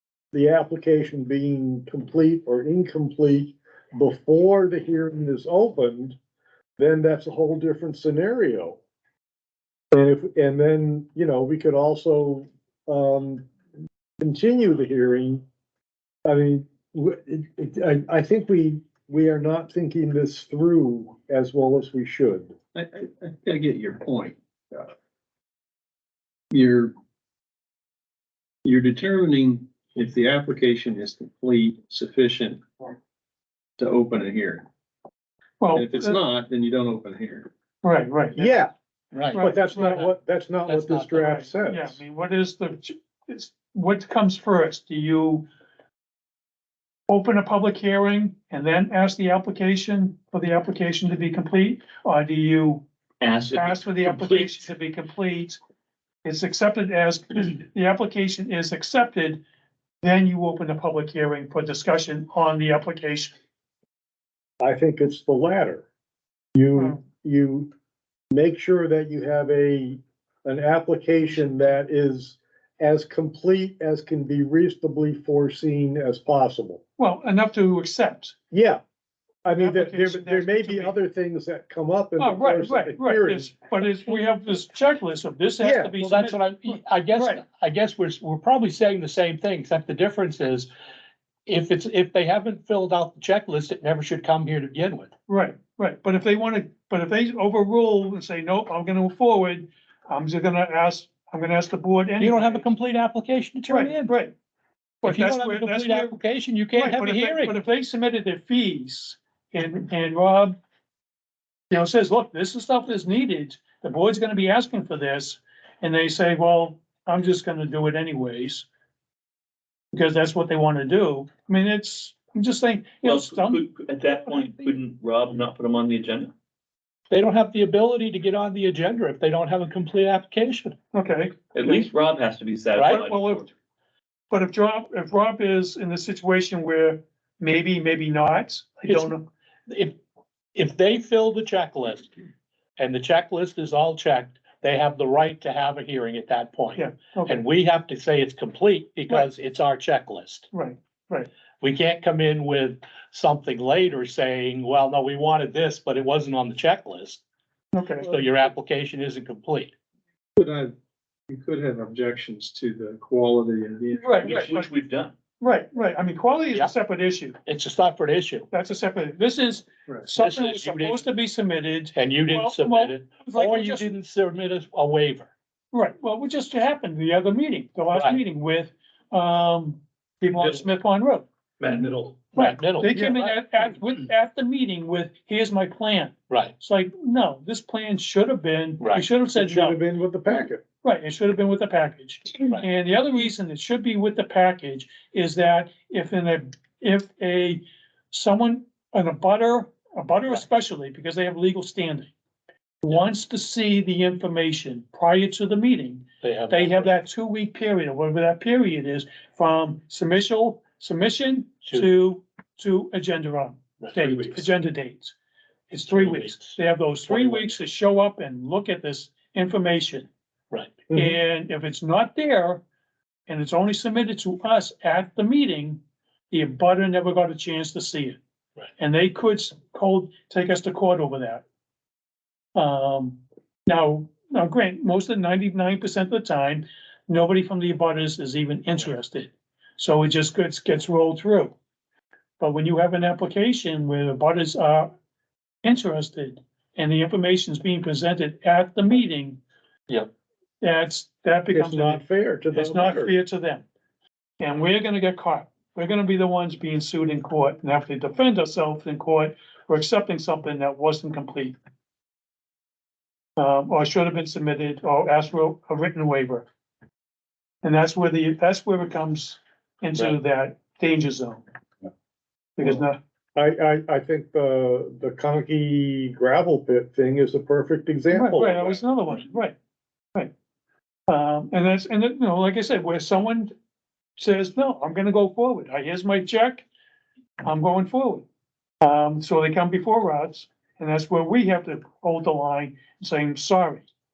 the application being complete or incomplete before the hearing is opened, then that's a whole different scenario. And if, and then, you know, we could also, um, continue the hearing. I mean, w- it, it, I, I think we, we are not thinking this through as well as we should. I, I, I- I get your point. Uh, You're, you're determining if the application is complete, sufficient to open a hearing. Well, If it's uh, not, then you don't open a hearing. Right, right. Yeah, Right. but that's not what, that's not That's what this not the draft Right, Yeah, says. I mean, what is the, is, what comes first? Do you open a public hearing and then ask the application for the application to be complete? Or do you Ask. ask for the application to be complete? It's accepted as, the application is accepted, then you open a public hearing for discussion on the application. I think it's the latter. You, Wow. you make sure that you have a, an application that is as complete as can be reasonably foreseen as possible. Well, enough to accept. Yeah, I mean, there, there, Application there may that's to be be- other things that come up in the Oh, right, course of the right, right. hearing. It's- But it's, we have this checklist of this has Yeah, to be Well, that's submitted. what I, I guess, Right. I guess we're, we're probably saying the same thing, except the difference is if it's, if they haven't filled out the checklist, it never should come here to begin with. Right, right. But if they want to, but if they overrule and say, nope, I'm gonna move forward, I'm just gonna ask, I'm gonna ask the board anyway. You don't have a complete application to turn Right, in. right. But If you that's don't have where, a that's complete where. application, you can't right, have but a if they- But hearing. if they submitted their fees and, and Rob, you know, says, look, this is stuff that's needed, the board's gonna be asking for this, and they say, well, I'm just gonna do it anyways. Because that's what they wanna do. I mean, it's, I'm just saying, you know, Well, some, could- could- at that point, couldn't Rob not put them on the agenda? They don't have the ability to get on the agenda if they don't have a complete application. okay. At least Rob has to be satisfied. Right, well, if- before- But if Rob, if Rob is in the situation where maybe, maybe not, I don't know. If, if they fill the checklist and the checklist is all checked, they have the right to have a hearing at that point. Yeah. Okay, And we have to say it's complete because it's our checklist. right, We can't come in with something later saying, well, no, we wanted this, but it wasn't on the checklist, okay. so your application isn't complete. Could have, you could have objections to the quality of the. Right, Which, right, which right, we've done. right, right. I mean, quality is Yeah. a separate issue. It's a separate issue, That's a separate, this is Right. something This that's is- you didn't- supposed to be submitted. and you Well, didn't well, submit it, It's like or we you just- didn't submit a- a waiver. Right, well, what just happened the other meeting, the last Right. meeting with, um, people on Middle. Smith Pond Road. Matt Middle. Right, middle, They came in Oh, yeah, at, at, with, at the meeting with, here's my plan. right, It's like, no, this plan should have been, we Right. should have It said should have no. been with the packet. Right, it should have been with the package. right, And the other reason it should be with the package is that if in a, if a, someone, an abutter, a butter Right. especially, because they have legal standing, wants to see the information prior to the meeting, they have. they have that two-week period, or whatever that period is, from submission, submission to, to agenda on, Right. date, agenda dates. It's three Three weeks. weeks. They have those three Twenty weeks. weeks to show up and look at this information. Right, Mhm. And if it's not there, and it's only submitted to us at the meeting, the abutter never got a chance to see it. Right. And they could s- cold, take us to court over that. Um, now, now grant, most of ninety-nine percent of the time, nobody from the abutters is even interested. So it just gets, gets rolled through. But when you have an application where the abutters are interested and the information is being presented at the meeting. Yep. That's, that It's becomes, not fair to the. it's not butter. fair to them. And we're gonna get caught. We're gonna be the ones being sued in court and have to defend ourselves in court for accepting something that wasn't complete. Um, or should have been submitted or asked for a written waiver. And that's where the, that's where it comes into Right. that danger zone. Because now, I, I, I think the, the Conkey gravel pit thing is a perfect Right, example. right, that was another one, right, right. Um, and that's, and it, you know, like I said, where someone says, no, I'm gonna go forward, I, here's my check, I'm going forward. Um, so they come before us, and that's where we have to hold the line, saying, sorry,